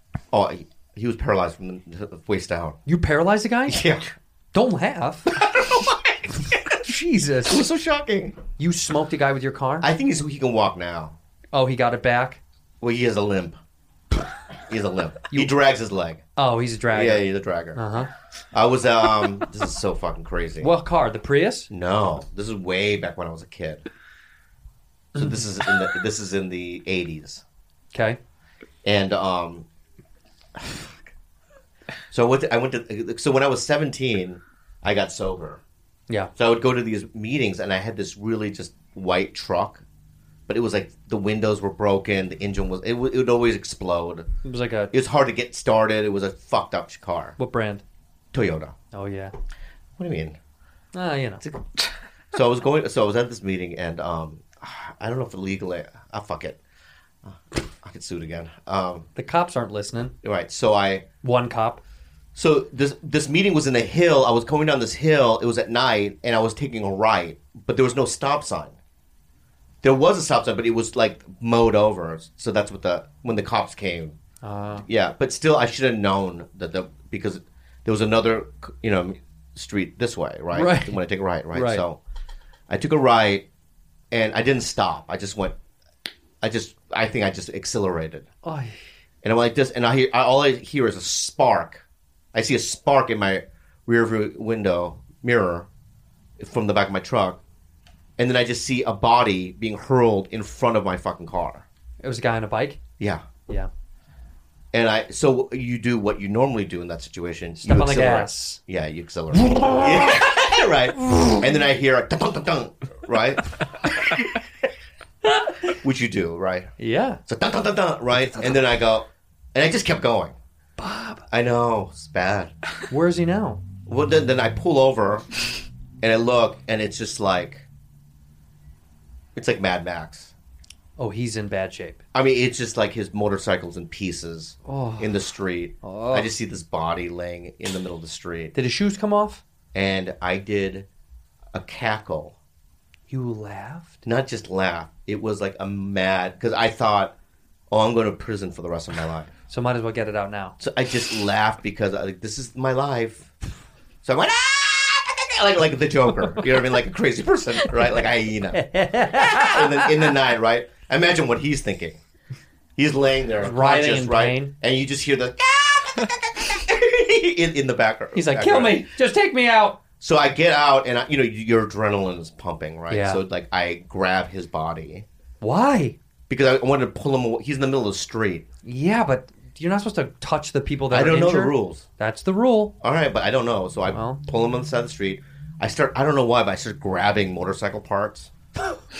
Oh, he, he was paralyzed from the waist down. You paralyzed the guy? Yeah. Don't laugh. Jesus. It was so shocking. You smoked a guy with your car? I think he's, he can walk now. oh, he got it back. Well, he has a limp. He has a limp. he drags his leg. Oh, he's a drag. Yeah, he's a dragger. Uh-huh. I was um. this is so fucking crazy. What car? The Prius? No, this is way back when I was a kid. So this is in the this is in the eighties, Okay. and um. So I went. To, I went to. So when I was seventeen, I got sober. Yeah. So I would go to these meetings, and I had this really just white truck, but it was like the windows were broken, the engine was. It, would- it would always explode. It was like a It was hard to get started. It was a fucked up car. what brand? Toyota. Oh yeah. What do you mean? Ah, you know. So I was going. So I was at this meeting, and um, I don't know if legally. Ah, fuck it. Ah, I get sued again. Um, The cops aren't listening. right. So I. One cop. So this this meeting was in a hill. I was coming down this hill. It was at night, and I was taking a right, but there was no stop sign. There was a stop sign, but it was like mowed over. So that's what the when the cops came. yeah, but still, I should have known that the because there was another you know street this way, right? Right. When I take a right, right? Right. So I took a right, and I didn't stop. I just went. I just I think I just accelerated Oh, and I'm like this, and I hear I, all I hear is a spark. I see a spark in my rear view window mirror from the back of my truck, and then I just see a body being hurled in front of my fucking car. it was a guy on a bike. Yeah, Yeah. and I so you do what you normally do in that situation. Step you on the accelerate. gas. Yeah, you accelerate. Yeah, right, and then I hear a dun dun dun, right, which you do, right? Yeah. So dun, dun, dun, dun, right? And then I go, and I just kept going. Bob. I know, it's bad. Where is he now? Well, then, then I pull over and I look, and it's just like, it's like Mad Max. Oh, he's in bad shape. I mean, it's just like his motorcycle's in pieces Oh. in the street. I just see this body laying in the middle of the street. Did his shoes come off? And I did a cackle, You laughed. not just laugh. It was like a mad, because I thought, oh, I'm going to prison for the rest of my life. So might as well get it out now. So I just laughed because I, like, this is my life. So I went ah! like like the Joker. You know what I mean? Like a crazy person, right? Like a hyena in the in the night, right? Imagine what he's thinking. He's laying there, Writhing unconscious, in right? pain. And you just hear the "Ah, in, in the background. He's like, kill me. Just take me out. So I get out, and I, you know your adrenaline is pumping, right? Yeah. So like I grab his body Why? because I wanted to pull him. away. He's in the middle of the street. Yeah, but you're not supposed to touch the people that I are don't know the injured. rules. That's the rule. All right, but I don't know. So I Well. pull him on the side of the street. I start. I don't know why, but I start grabbing motorcycle parts. you know